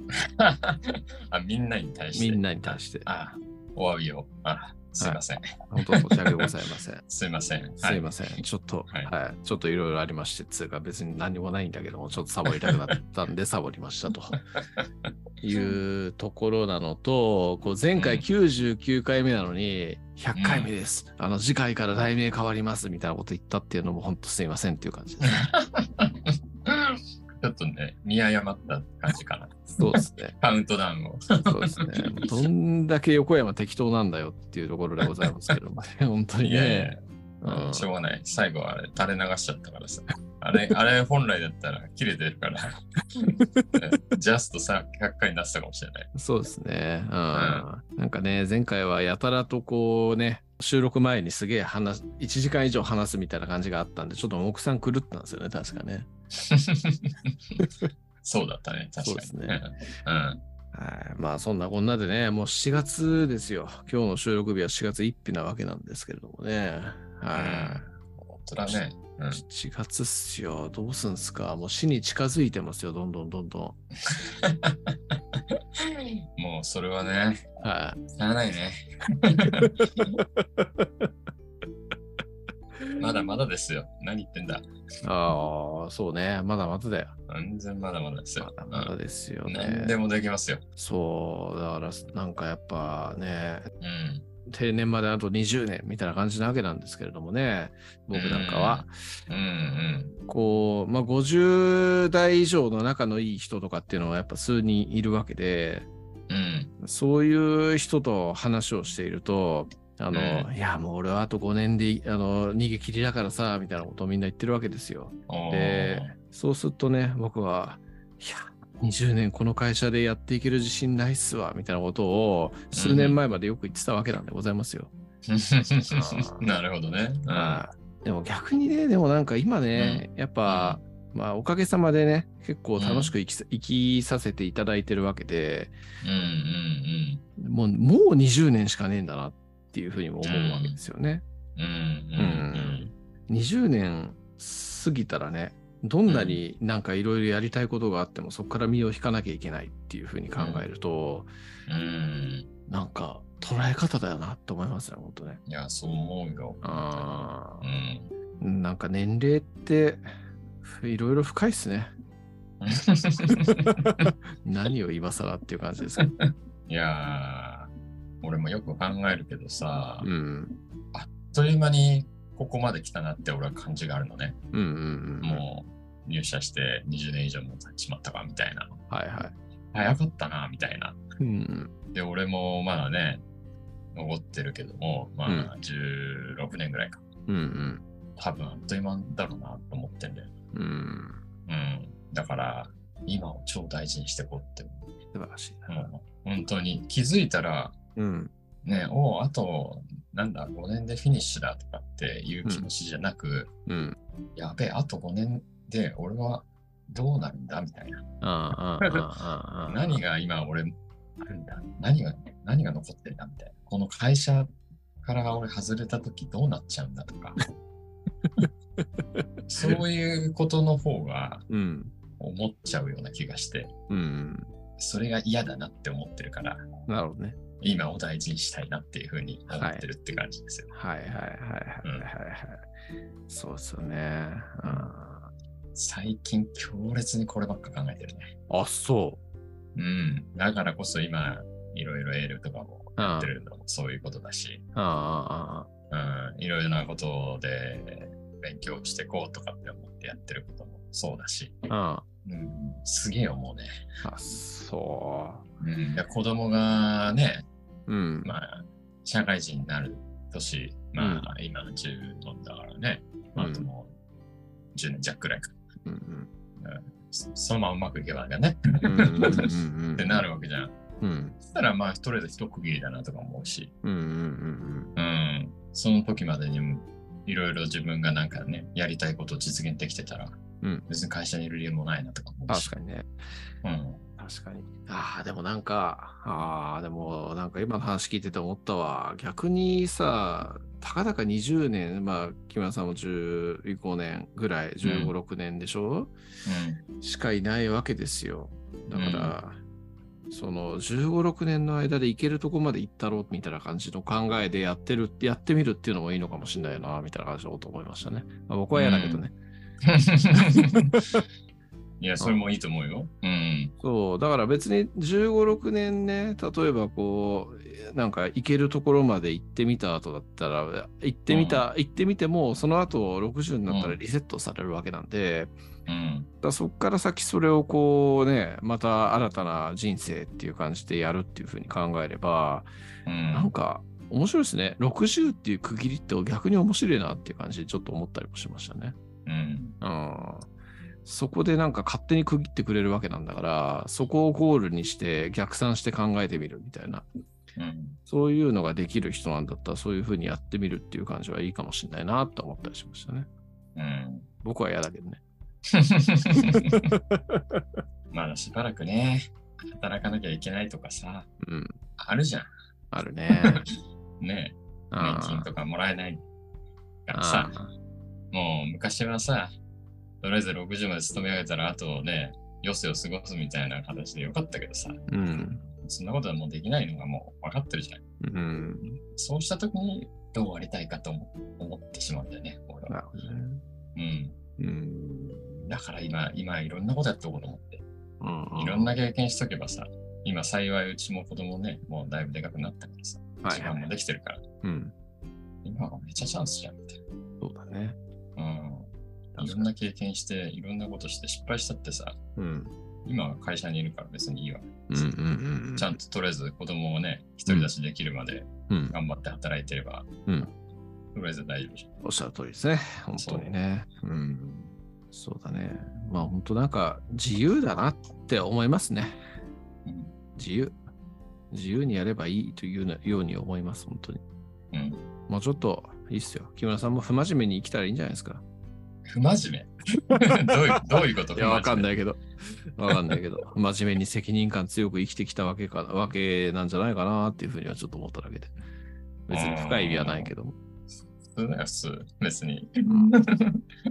あ、みんなに対して。みんなに対して、あ、お詫びを。あ、すいません。本当申し訳ございません。すいません。 はすいません。ちょっと、は、はいいちょっといろいろありまして、つうか別に何もないんだけども、ちょっとサボりたくなったんで、サボりました というところなのと、こう前回うん99回目なのに、100回目です。あの、次回から題名変わりますみたいなこと言ったっていうのも、本当すいませんっていう感じです。 ちょっとね、見誤った感じかな。そうですね。カウントダ ウンを。そうですね。どんだけ横山適当なんだよっていうところでございますけ どもね、本当にいやいやね。うんしょうがない。最後はあれ、垂れ流しちゃったからさ。あれ、 あれ本来だったら切れてる から。ジャストさ100回になってたかもしれない。 そうですね、うんなんかね、前回はやたらとこうね、収録前にすげえ話、1時間以上話すみたいな感じがあったんで、ちょっと奥さん狂ったんですよね、確かね。そうだったね、確かに。そうですねうん。はい。まあそんなこんなでね、もう7月ですよ。今日の収録日は4月1日なわけなんですけれどもね。はそうだね。うんい。7月っすよ。どうすんすかもう死に近づいてますよ、どんどんどんどもうそれはね、ん。はい。しゃあないね。まだまだですよ。何言ってんだ。ああ、そうね。まだまだだよ。全然まだまだですまよ。だまだですようんね。何でもできますよ。そう、だから、なんかやっぱね、うん。定年まであと20年みたいな感じなわけなんですけれどもね、僕なんかは。うんこう、まあ、50代以上の仲のいい人とかっていうのはやっぱ数人いるわけで、うん。うん。そういう人と話をしていると、あの、いや、もう俺はあと5年で、あの、逃げ切りだからさ、みたいなことをみんな言ってるわけですよ。おーで、 そうするとね、僕は、いや、20年この会社でやっていける自信ないっすわ、みたいなことを、数年前までよく言ってたわけなんでございますよ。なるほどね。うんまあでも逆にね、でもなんか今ね、やっぱ、まあおかげさまでね、結構楽しく生き,、生きさせていただいてるわけで、うんうんもう、もう20年しかねえんだなっていうふうにも思うわけですよね。うん。うんうん20年過ぎたらね、どんなになんかいろいろやりたいことがあっても、そこから身を引かなきゃいけないっていうふうに考えると、うん。うん。なんか捉え方だよなと思いますね、本当ね。いや、そう思うよ。あうー ん。なんか年齢っていろいろ深いっすね。何を今更っていう感じですけど。いやー、俺もよく考えるけどさ、うん。うんあっという間にここまで来たなって俺は感じがあるのね。うんうんうん。もう入社して20年以上も経っちまったかみたいな。はいは早かったなみたいな。い。うんで、俺もまだね、残ってるけども、まうんあ16年ぐらいか。うん。うん多分あっという間だろうなと思ってんだよ。うん。うん。うん。だから今を超大事にしていこうって思素晴らしいな。う。うん本当に気づいたら、うん。ね、おうあと、なんだ、5年でフィニッシュだとかっていう気持ちじゃなく、うん。やべえ、あと5年で俺はどうなるんだみたいな。あーあー、あーあー、あー何が今俺あるんだ何が何が残ってるんだみたいな。この会社から俺外れた時どうなっちゃうんだと か。そういうことの方がうん。思っちゃうような気がして、うん。それが嫌だなって思ってるから、なるほどね。今を大事にしたいなっていうふうに思ってるって感じですよ。はいはいはいはいはいはいはい。そうですよね。あ最近強烈にこればっか考えてるね。ーあ、そうん。だからこそ今、いろいろエールとかもう。あやってーるのもそういうことだし、あうん、いろいろなことで勉強していこうとかって思ってやってることもそうだし、ー、あーあうん、すげえ思うね。ー、あ、そうん、いや子供がね、う。うん。まあ、社会人になる年、まあ、今14だからね、まあ、うんあともう10年弱くらいか。うんそそのままうまくいけばね、うんうんうんうんうんってなるわけじゃん。うんそしたら、まあ、とりあえず一区切りだなとか思うし、うんうんうんうん、その時までにいろいろ自分がなんかね、やりたいことを実現できてたら、うん別に会社にいる理由もないなとかうん思うし確、かにね。うん、確かに。ああ、でもなんか、ああ、でもなんか今の話聞いてて思ったわ。逆にさ、たかだか20年、まあ、木村さんも15年ぐらい、15、うん6年でしょしかいないわけですよ。だから、その15、6年の間で行けるとこまで行ったろうみたいな感じの考えでやってる、やってみるっていうのもいいのかもしれないな、みたいな感じのこと思いましたね。まあ、僕は嫌だけどね。 いや、それもいいと思うよ。うん。そう、だから別に15、6年ね、例えばこう、なんか行けるところまで行ってみた後だったら、行ってみた、行ってみても、その後60になったらうんリセットされるわけなんで、うん。だからそっから先それをこうね、また新たな人生っていう感じでやるっていうふうに考えれば、うなんん。か面白いですね。60っていう区切りって逆に面白いなっていう感じでちょっと思ったりもしましたね。うん。うんそこでなんか勝手に区切ってくれるわけなんだから、そこをゴールにして逆算して考えてみるみたいな、うん。そういうのができる人なんだったら、そういうふうにやってみるっていう感じはいいかもしれないなと思ったりしましたね。うん。僕は嫌だけどね。まだしばらくね、働かなきゃいけないとかさ、うん、あるじゃん。ある ね。ねうえ、年金んとかもらえないからさ、もう昔はさ、とりあえず60まで勤め上げたら、あとね、余生を過ごすみたいな形でよかったけどさ、うん。そんなことはもうできないのがもう分かってるじゃん。うん。そうした時にどうありたいかと思思ってしまうんだよね、俺なは。るほどね。うん。うん。だから今、今いろんなことやっておこうと思って。うんいろんな経験しとけばさ、今幸いうちも子供ね、もうだいぶでかくなったからさ、はい時間もできてるから、うん。今はめっちゃチャンスじゃんみたいそうだね。な。うん。いろんな経験して、いろんなことして失敗したってさ、うん。今は会社にいるから別にいいわ。うんうんうんうん。ちゃんととりあえず子供をね、独り出しできるまでうん。頑張って働いてれば、うんとりあえず大丈夫じゃん。おっしゃる通りですね。本当にね。うん。そうだね。まあ本当なんか自由だなって思いますね。うん自由。自由にやればいいというようなように思います、本当に。うん。もうちょっといいっすよ。木村さんも不真面目に生きたらいいんじゃないですか。不真面目 どういうどういうこといや、わかんい。ないけど。わかんないけど。真面目に責任感強く生きてきたわけかわけなんじゃないかなっていうふうにはちょっと思っただけで。別に深い意味はないけども。普通だよ、普通。別に。